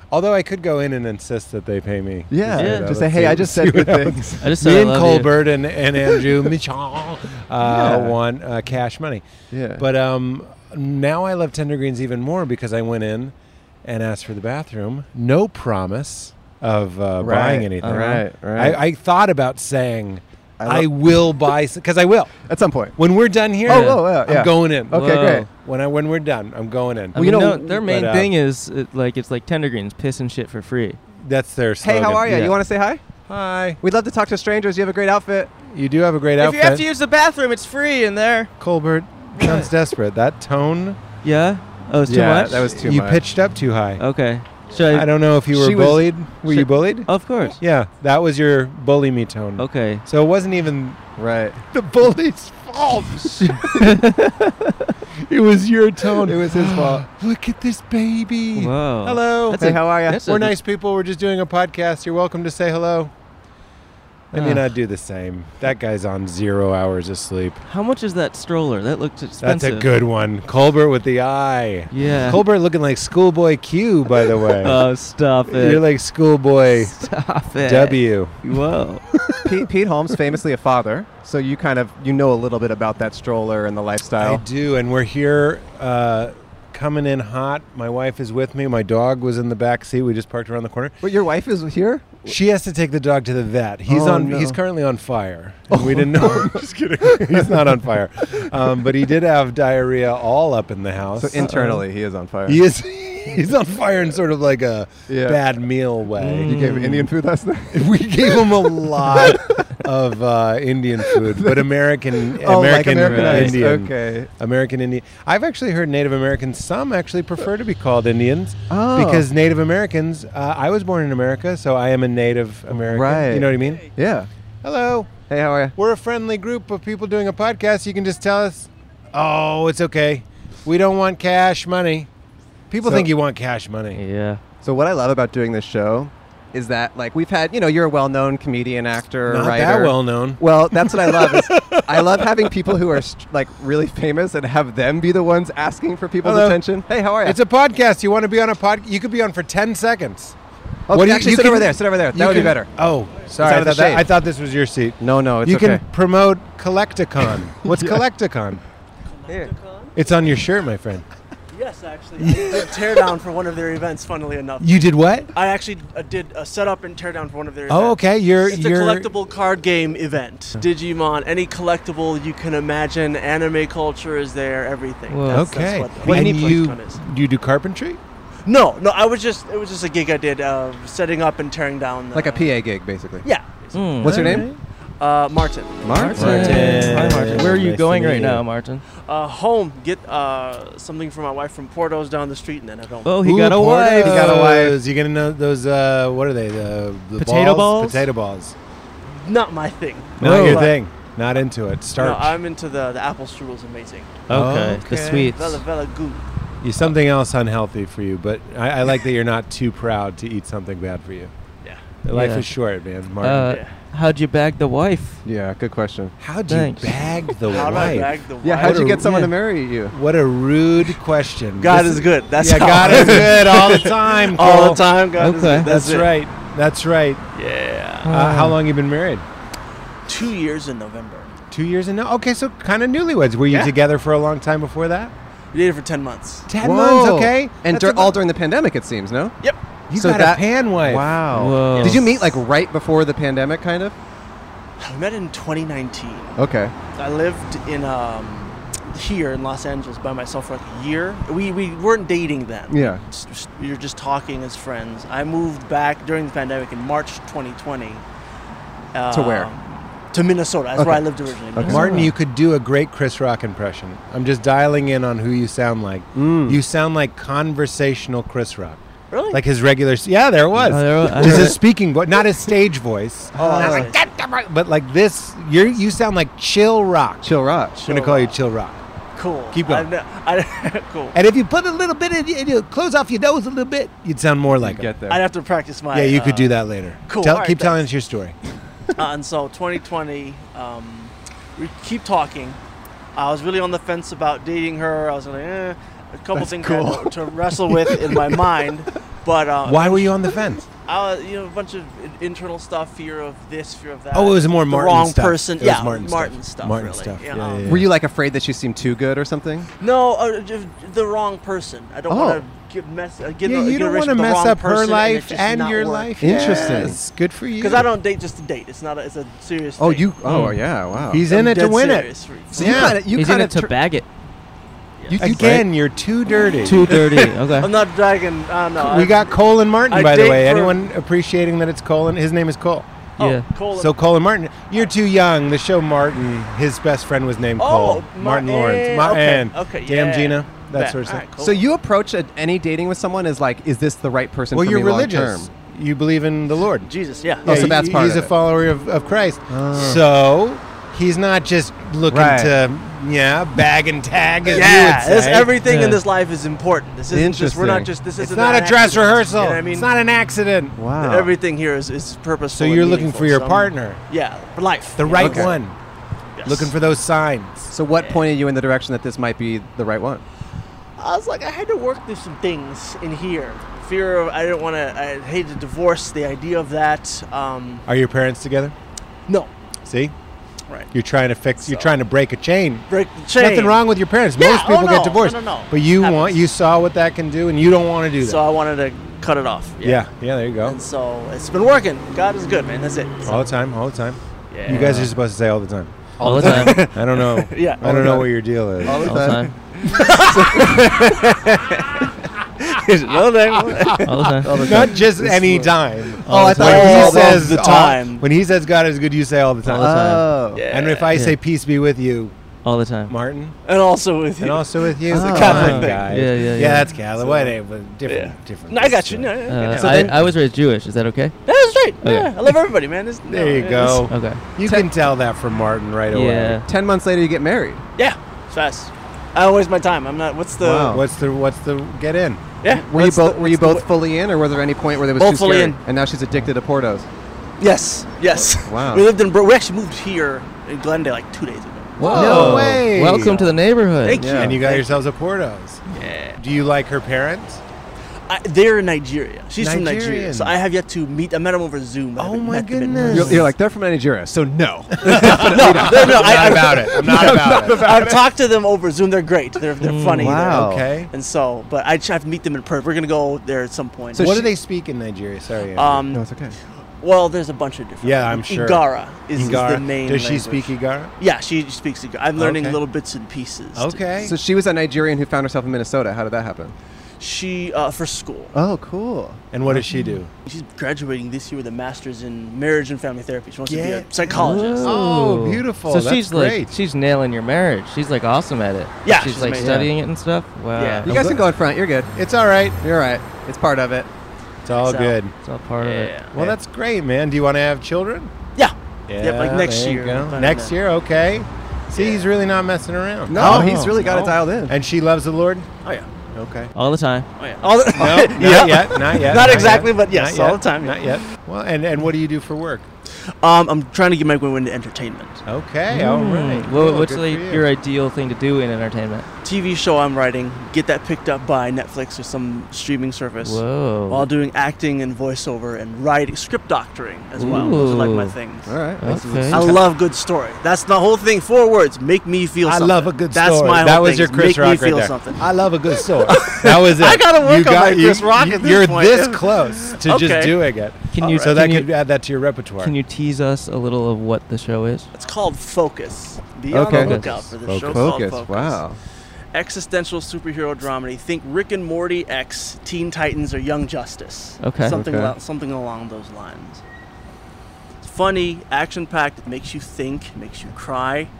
Although I could go in and insist that they pay me. to Yeah. say Yeah. that. Just say, Let's hey, see- I just see said good what happens. things. I just said me I and love Colbert and, and Andrew Michon uh, want uh, cash money. Yeah. But um, now I love Tender Greens even more because I went in and asked for the bathroom. No promise of uh, buying anything. Right. Right. I, I thought about saying, I I, lo- will buy, because I will. At some point. When we're done here, Oh, oh, yeah, yeah. I'm going in. Okay. Whoa. Great. When, I, when we're done, I'm going in. I Well, mean, you know- no, their main but, uh, thing is uh, like it's like Tender Greens, piss and shit for free. That's their Hey, slogan. how are you? Yeah. You want to say hi? Hi. We'd love to talk to strangers. You have a great outfit. You do have a great If you outfit. have to use the bathroom, it's free in there. Colbert sounds desperate. That tone Yeah. Oh, it's Yeah, too much. that was too you much. pitched up too high. Okay. Should I? I don't know if you were She was- bullied. were she- you bullied? Of course. Yeah, that was your bully me tone. Okay. So it wasn't even Right. the bully's fault. it was your tone. It was his fault. Look at this baby. Whoa. Hello. That's hey, a- how are you? that's we're a- nice people. We're just doing a podcast. You're welcome to say hello. I Uh, mean, uh, Ah. I'd do the same. That guy's on zero hours of sleep. How much is that stroller? That looks expensive. That's a good one. Colbert with the eye. Yeah. Colbert looking like Schoolboy Q, by the way. Oh, stop it. You're like Schoolboy stop it. W. Whoa. Pete, Pete Holmes, famously a father, so you kind of you know a little bit about that stroller and the I lifestyle. do, and we're here uh, coming in hot. My wife is with me. My dog was in the back seat. We just parked around the corner. But your wife is here. She has to take the dog to the vet. He's Oh, on. no. He's currently on fire. And we didn't know. I'm just kidding. he's not on fire, um, but he did have diarrhea all up in the house. Um, So internally, he is on fire. he is. He's on fire in sort of like a Yeah. Mm. bad meal way. You gave Indian food last night. We gave him a lot of uh, Indian food, but American, Oh, like American, Americanized. Indian. Okay. American Indian. I've actually heard Native Americans. Some actually prefer to be called Indians Oh. because Native Americans. Uh, I was born in America, so I am a Native American. Right. You know what I mean? Yeah. Hello. Hey, how are you? We're a friendly group of people doing a podcast. You can just tell us. Oh, it's okay. We don't want cash money. People So- think you want cash money. yeah. So what I love about doing this show is that like we've had you know you're a well-known comedian, actor, Not writer. that well known. Well, that's what I love. Is I love having people who are st- like really famous and have them be the ones asking for people's Hello. attention. Hey, how are you? It's a podcast. You want to be on a pod? You could be on for ten seconds. oh, what do you- actually you sit can- over there. Sit over there. That You would be can- better. Oh, It's sorry. I out of the thought, that, shade. I thought this was your seat. No, no, it's you okay. can promote Collecticon. What's Collecticon? It's on your shirt, my friend. Yes, actually, I did teardown for one of their events. Funnily enough, You did what? I actually uh, did a setup and teardown for one of their. Oh, events. okay. You're It's you're a collectible card game event. Digimon, any collectible you can imagine. Anime culture is there. Everything. Whoa. That's- okay. That's what, what and any you collecticon is. you do carpentry? No, no. I was just. It was just a gig I did of setting up and tearing down. The, like a PA gig, basically. Yeah. Mm. What's your name? Uh, Martin. Mark. Martin. Hi, Martin. Where are you Nice to going meet right you. now, Martin? Uh, home. Get uh, something for my wife from Porto's down the street, and then head home. Oh, he got a Ooh, wife. Portos. He got a wife. You gonna know those? Uh, what are they? The, the Potato balls? Potato balls. Not my thing. Not No. your But- thing. Not into it. Starch. No, I'm into the the apple strudel is amazing. Okay. The Okay. sweets. Vela vela goo. You- something else unhealthy for you, but I, I like that you're not too proud to eat something bad for you. Yeah. Life Yeah. is short, man. Martin. Uh, Yeah. how'd you bag the wife? Yeah, good question. How'd thanks. you bag the How do I wife? bag the wife? Yeah, how'd What you a- get someone yeah. to marry you? What a rude question. God This is good. That's yeah, how God I- is good all the time. all Cole. the time. God is Okay. good. That's, That's, it. right. That's right. Yeah. Uh, how long you been married? Two years in November. Two years and now. Okay, so kind of newlyweds. Were you Yeah. together for a long time before that? We dated for ten months. Ten months. Okay, And That's dur- about- all during the pandemic, it seems. No. Yep. you so got that- a pan wife. Wow. Whoa. Did you meet like right before the pandemic, kind of? We met in 2019. Okay. I lived in um, here in Los Angeles by myself for like a year. We, we weren't dating then. Yeah. It's just- You're just talking as friends. I moved back during the pandemic in March 2020. Uh, To where? To Minnesota. That's where I lived originally. Minnesota. Martin, you could do a great Chris Rock impression. I'm just dialing in on who you sound like. You sound like conversational Chris Rock. Mm. Really? Like his regular, yeah, there it was. Oh, there wa- I just heard his speaking voice, not his stage voice. Oh, that's nice. But like this, you you sound like Chill Rock. Chill Rock. I'm gonna Chill call you Rock. Chill Rock. cool. Keep going. I've ne- I- cool. And if you put a little bit in, you close off your nose a little bit, you'd sound more like him. Get there. I'd have to practice my. Yeah, you could uh, do that later. cool. Tell, All right, keep telling thanks. us your story. uh, and so 2020, um, we keep talking. I was really on the fence about dating her. I was like, eh, a couple things I had to, to wrestle with in my mind. But uh, Why were you on the fence? I was, you know, a bunch of i- internal stuff, fear of this, fear of that. Oh, it was more the Martin wrong stuff. person. It was yeah, Martin Martin, stuff. stuff. Martin really. stuff. Yeah. Yeah, um, yeah, Were you like afraid that she seemed too good or something? No, uh, j- the wrong person. I don't Oh. want to get mess. Uh, get yeah, a, you get a don't want to relationship with the mess wrong up her person and it life just and not your work. life. Interesting. Yes, good for you. Mm. Because I don't date just to date. It's not. A, it's a serious. Oh, thing. you. Oh, yeah. Wow. He's I'm in it to dead win it. serious. So Yeah. you kind of. You He's in kind it of. to bag it. you, you Again, you're too dirty. Too dirty. Okay. I'm not dragging. I don't know. we I- got Cole and Martin, I by the date way. for- Anyone appreciating that it's Colin? His name is Cole. Oh, Yeah. Cole So Cole and Martin, you're too young. The show Martin, his best friend was named Cole. Oh, Martin Martin. Lawrence. Okay, Martin. okay, Damn yeah. Gina. That Bet. sort of stuff. Alright, cool. So you approach a, any dating with someone as like, is this the right person Well, for you're me long religious. term? You believe in the Lord. Jesus, yeah. Oh, so you- that's part He's of a it. follower of, of Christ. Oh. So he's not just looking Right. to, yeah, bag and tag. As yeah, you would this, say. everything Yeah. in this life is important. This isn't just we're not Interesting. just this It's isn't not an a dress accident, rehearsal. You know what I mean, It's not an accident. Wow. everything here is is So purposeful. you're and looking for meaningful, your so I'm- partner, Yeah, for life. the you right know? Okay. one. Yes. Looking for those signs. so what pointed you in the direction that this might be the right one? I was like, I had to work through some things in here. Fear of I didn't want to. I hated divorce. The idea of that. Um, Are your parents together? no, See, right. you're trying to fix. You're trying to break a chain. Break the chain. Nothing wrong with your parents. Yeah, Most people oh, no, get divorced. no, no, no. But you Happens. want. You saw what that can do, and you don't want to do that. So I wanted to cut it off. yeah. yeah, There you go. And so it's been working. God is good, man. That's it. So, All the time. All the time. yeah. You guys are supposed to say all the time. All the time. I don't know. Yeah. I don't know what your deal is. All the time. no, All the time. Not just any time. All the When time. he all the says the time. time. When he says God is good, you say all the time. All the time. Oh. Yeah. And if I Yeah. say peace be with you, All the time. Martin, and also with and you. also with you, That's a Come Catholic on, thing. guys. Yeah, yeah, Yeah, yeah. that's Catholic. What? But different, different. No, I got you. No, stuff. no, no. Uh, So I, then- I was raised Jewish. Is that okay? that's right. Okay. Yeah, I love everybody, man. It's- There no, you it's- go. Okay. You can tell that from Martin right away. Yeah. Ten months later, you get married. Yeah, it's fast. I don't waste my time. I'm not. What's the? Wow. What's the What's the get in? Yeah. Were you what's both the- Were you what's the both fully in, or were there any point where there was Both too fully scary? in. And now she's addicted to Portos. wa- Yes. Yes. Wow. we lived in. Bro- we actually moved here in Glendale like two days ago. Whoa. way. Oh, Welcome to the neighborhood. Thank you. And you got yourselves a Portos. Yeah. Do you like her parents? I, they're in Nigeria. She's from Nigeria, Nigerian. so I have yet to meet. I met them over Zoom. I Oh haven't my met them in goodness. You're, person. you're like they're from Nigeria, so no. no, no, I, Not I, about it. I'm not about it. I've talked to them over Zoom. They're great. They're they're funny. Mm, wow. Okay. They're- And so, but I just have to meet them in person. We're gonna go there at some point. what she- do they speak in Nigeria? Sorry. Andrew. um, no, it's okay. well, there's a bunch of different. Yeah, I'm sure. Igara is, is Igara. the main. Does she language. speak Igara? Yeah, she speaks Igara. I'm learning Okay. little bits and pieces. to- Okay. So she was a Nigerian who found herself in Minnesota. How did that happen? She uh, for school. Oh, cool. and what does she do? She's graduating this year with a master's in marriage and family therapy. She wants to be Get- a psychologist. Oh, Ooh. beautiful. So That's she's great. like, she's nailing your marriage. She's like awesome at it. Yeah, she's, she's like amazing. studying it and stuff. Wow, Yeah. You guys can go in front. You're good. It's all right. You're all right. It's part of it. It's all So- good. it's all part of it. Yeah. Well, that's great, man. Do you want to have children? Yeah. Yeah. Yep, like next there you year. go. Fine, Next yeah. year, okay. See, he's really not messing around. No, he's really got no. it dialed in. And she loves the Lord. Oh yeah. Okay. All the time. Oh yeah. All the- No, not yet. Not yet. Not exactly, yet, but yes, not all yet, the time, yeah. Not yet. Well, and and what do you do for work? Um, I'm trying to get my way into entertainment. Okay. All Mm. right. Wha- Cool, Mm. what's good like for you. your ideal thing to do in entertainment? TV show I'm writing. Get that picked up by Netflix or some streaming service. Whoa. While doing acting and voiceover and writing, script doctoring as well. Those are like my Ooh. things. All right. Okay. I love good story. That's the whole thing. Four words. Make me feel. I something. love a good That's story. my whole that was thing, your is Chris make Rock me feel right there. something. I love a good story. that was it. I gotta work you on my you- Chris Rock You, at this you're point. this close to Okay. just doing it. Can you- so can that you- could add that to your repertoire? Can you tease us a little of what the show is? It's called Focus. Be on Okay. the lookout for the show called Focus. Focus. Wow. Existential superhero dramedy. Think Rick and Morty X Teen Titans or Young Justice. Okay. Something Okay. alo- something along those lines. It's funny, action packed. It makes you think, makes you cry.